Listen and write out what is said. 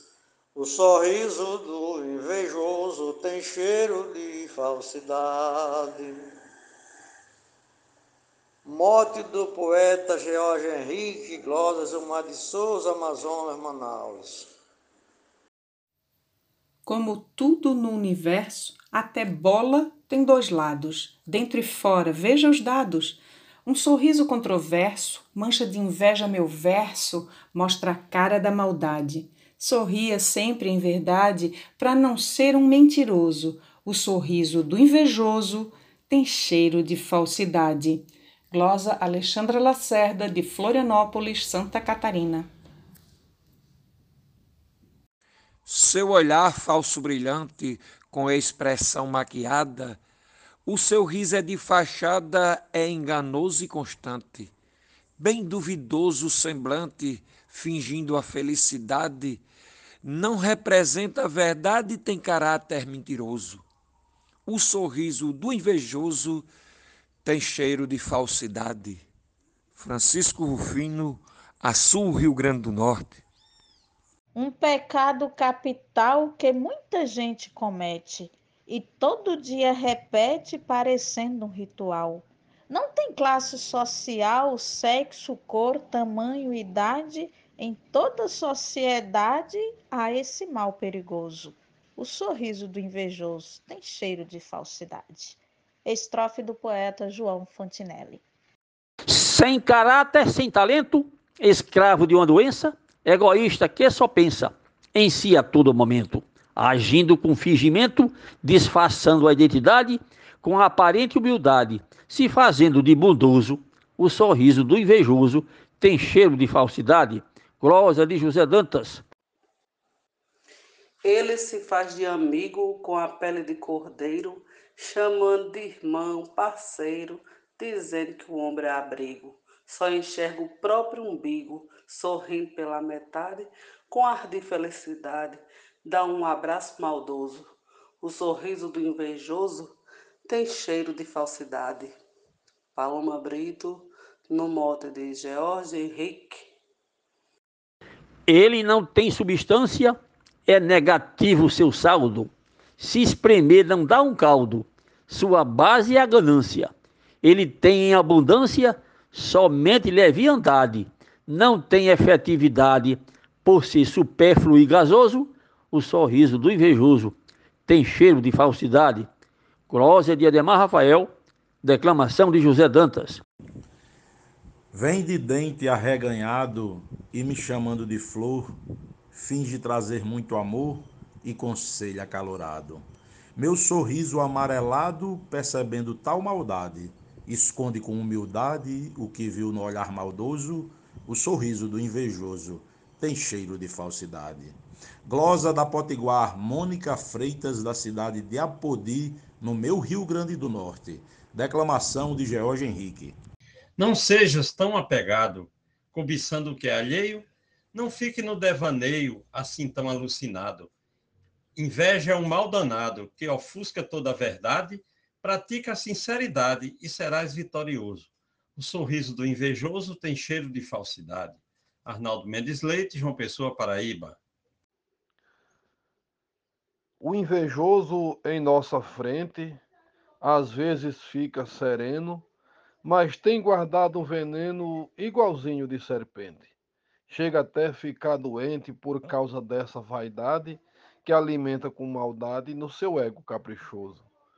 O sorriso do invejoso tem cheiro de falsidade. Mote do poeta George Henrique Glosas Zumar de Souza, Amazonas, Manaus. Como tudo no universo, até bola tem dois lados, dentro e fora, veja os dados. Um sorriso controverso, mancha de inveja meu verso, mostra a cara da maldade. Sorria sempre em verdade, para não ser um mentiroso. O sorriso do invejoso tem cheiro de falsidade. Glosa Alexandra Lacerda, de Florianópolis, Santa Catarina. Seu olhar falso brilhante, com expressão maquiada, o seu riso é de fachada, é enganoso e constante. Bem duvidoso o semblante, fingindo a felicidade, não representa a verdade e tem caráter mentiroso. O sorriso do invejoso tem cheiro de falsidade. Francisco Rufino, Açul, Rio Grande do Norte. Um pecado capital que muita gente comete e todo dia repete parecendo um ritual. Não tem classe social, sexo, cor, tamanho, idade, em toda sociedade há esse mal perigoso. O sorriso do invejoso tem cheiro de falsidade. Estrofe do poeta João Fontinelli. Sem caráter, sem talento, escravo de uma doença, egoísta que só pensa em si a todo momento, agindo com fingimento, disfarçando a identidade com aparente humildade, se fazendo de bondoso, o sorriso do invejoso tem cheiro de falsidade. Glosa de José Dantas. Ele se faz de amigo com a pele de cordeiro chamando de irmão, parceiro, dizendo que o ombro é abrigo. Só enxerga o próprio umbigo, sorrindo pela metade, com ar de felicidade, dá um abraço maldoso. O sorriso do invejoso tem cheiro de falsidade. Paloma Brito, no mote de George Henrique. Ele não tem substância, é negativo o seu saldo se espremer não dá um caldo. Sua base é a ganância. Ele tem em abundância somente leviandade. Não tem efetividade por ser supérfluo e gasoso. O sorriso do invejoso tem cheiro de falsidade. Glória de Ademar Rafael, declamação de José Dantas. Vem de dente arreganhado e me chamando de flor, finge trazer muito amor e conselho acalorado. Meu sorriso amarelado, percebendo tal maldade, esconde com humildade o que viu no olhar maldoso, o sorriso do invejoso tem cheiro de falsidade. Glosa da Potiguar, Mônica Freitas, da cidade de Apodi, no meu Rio Grande do Norte. Declamação de George Henrique. Não sejas tão apegado, cobiçando o que é alheio, não fique no devaneio, assim tão alucinado. Inveja é um mal danado que ofusca toda a verdade, pratica a sinceridade e serás vitorioso. O sorriso do invejoso tem cheiro de falsidade. Arnaldo Mendes Leite, João Pessoa, Paraíba. O invejoso em nossa frente às vezes fica sereno, mas tem guardado um veneno igualzinho de serpente. Chega até ficar doente por causa dessa vaidade que alimenta com maldade no seu ego caprichoso.